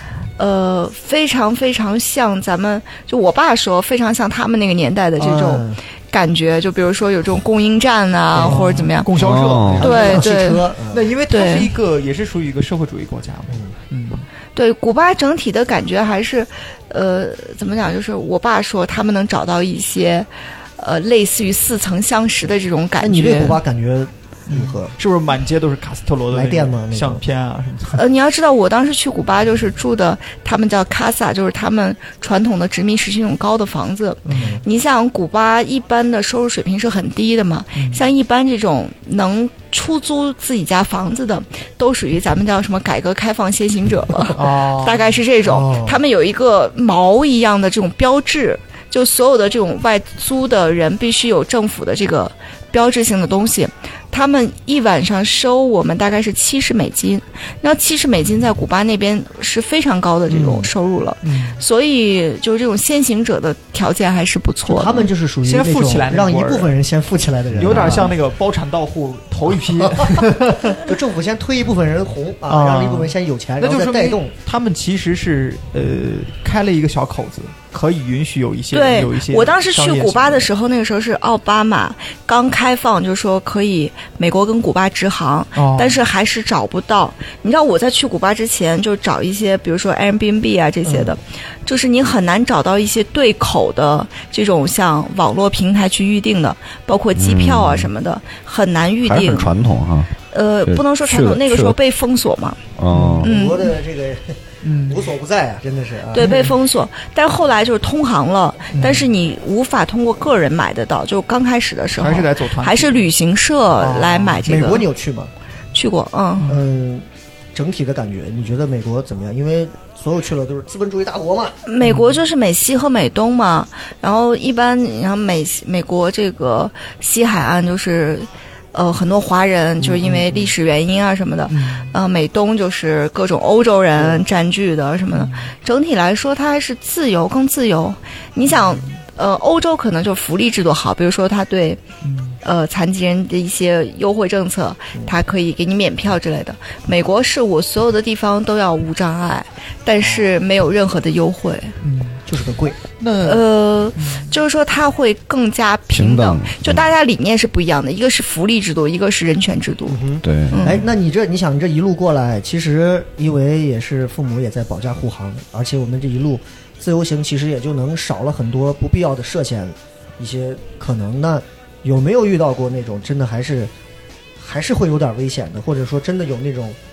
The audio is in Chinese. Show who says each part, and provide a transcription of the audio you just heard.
Speaker 1: 呃，非常非常像咱们，就我爸说非常像他们那个年代的这种
Speaker 2: 嗯
Speaker 1: 感觉，就比如说有这种供应站啊，或 者怎么样，
Speaker 3: 供销
Speaker 4: 哦
Speaker 3: 社。呃
Speaker 1: 对
Speaker 2: 汽
Speaker 1: 对
Speaker 2: 车，
Speaker 3: 那
Speaker 2: 嗯
Speaker 3: 因为它
Speaker 1: 对
Speaker 3: 是一个，也是属于一个社会主义国家嘛，嗯，
Speaker 1: 对古巴整体的感觉还是，呃，怎么讲？就是我爸说他们能找到一些，呃，类似于似曾相识的这种
Speaker 2: 那
Speaker 1: 感
Speaker 2: 哎你对
Speaker 1: 觉
Speaker 2: 古。巴感觉如何？
Speaker 3: 是不是满街都是卡斯特罗的
Speaker 2: 来电吗那
Speaker 3: 种
Speaker 2: 种
Speaker 3: 相片啊什么的？
Speaker 1: 呃，你要知道，我当时去古巴就是住的，他们叫卡萨，就是他们传统的殖民时期那种高的房子。
Speaker 2: 嗯
Speaker 1: 你像古巴一般的收入水平是很低的嘛，
Speaker 2: 嗯
Speaker 1: 像一般这种能出租自己家房子的，都属于咱们叫什么改革开放先行者 了。
Speaker 3: 哦
Speaker 1: 大概是这种。
Speaker 2: 哦
Speaker 1: 他们有一个毛一样的这种标志，就所有的这种外租的人必须有政府的这个标志性的东西。他们一晚上收我们大概是七十美金，然后七十美金在古巴那边是非常高的这种收入了，
Speaker 3: 嗯
Speaker 1: 所以就是这种先行者的条件还是不错的。
Speaker 2: 他们就是属于
Speaker 3: 先
Speaker 2: 那
Speaker 3: 富
Speaker 2: 种
Speaker 3: 起来那
Speaker 2: 让一
Speaker 3: 波人
Speaker 2: 部分人先富起来的人，啊
Speaker 3: 有点像那个包产到户头 一批，
Speaker 2: 就政府先推一部分人红啊，
Speaker 3: 啊
Speaker 2: 让一部分人先有钱，
Speaker 3: 那
Speaker 2: 然后再
Speaker 3: 就说
Speaker 2: 带
Speaker 3: 明
Speaker 2: 动。
Speaker 3: 他们其实是呃开了一个小口子，可以允许有一些人
Speaker 1: 对
Speaker 3: 有一，些。
Speaker 1: 我当时去古巴的时候，那个时候是奥巴马刚开放，就说可以美国跟古巴直航，
Speaker 3: 哦
Speaker 1: 但是还是找不到。你知道我在去古巴之前，就找一些比如说 Airbnb 啊这些的，
Speaker 3: 嗯
Speaker 1: 就是你很难找到一些对口的这种像网络平台去预定的，包括机票啊什么的，很难预
Speaker 4: 还是
Speaker 1: 定
Speaker 4: 很。传统哈。
Speaker 1: 呃，
Speaker 4: 对
Speaker 1: 不能说
Speaker 4: 去
Speaker 1: 传统，
Speaker 4: 了
Speaker 1: 那个
Speaker 4: 去
Speaker 1: 时候
Speaker 4: 了
Speaker 1: 被封锁嘛。
Speaker 4: 哦，
Speaker 1: 嗯
Speaker 2: 美国的这个
Speaker 3: 嗯，
Speaker 2: 无所不在啊，真的是啊。
Speaker 1: 对，被封锁，但后来就是通航了，
Speaker 3: 嗯
Speaker 1: 但是你无法通过个人买得到，就刚开始的时候
Speaker 3: 还是得走团体，
Speaker 1: 还是旅行社来买这个。
Speaker 2: 哦美国你有去吗？
Speaker 1: 去过，嗯，
Speaker 2: 嗯，整体的感觉，你觉得美国怎么样？因为所有去了都是资本主义大国嘛，
Speaker 1: 美国就是美西和美东嘛，然后一般然后美美国这个西海岸就是。呃，很多华人就是因为历史原因啊什么的，呃，美东就是各种欧洲人占据的什么的。整体来说，它还是自由，更自由。你想，呃，欧洲可能就福利制度好，比如说它对
Speaker 3: 嗯
Speaker 1: 呃残疾人的一些优惠政策，它可以给你免票之类的。美国是我所有的地方都要无障碍，但是没有任何的优惠。
Speaker 3: 嗯，
Speaker 2: 就是个贵。
Speaker 3: 那
Speaker 1: 呃，就是说它会更加平
Speaker 4: 平等
Speaker 1: 就大家理念是不一样的，一个是福利制度，一个是人权制度。
Speaker 4: 对，
Speaker 1: 嗯
Speaker 2: 哎，那你这你想，你这一路过来，其实因为也是父母也在保驾护航，而且我们这一路自由行，其实也就能少了很多不必要的涉险，一些可能。那有没有遇到过那种真的还是还是会有点危险的，或者说真的有那种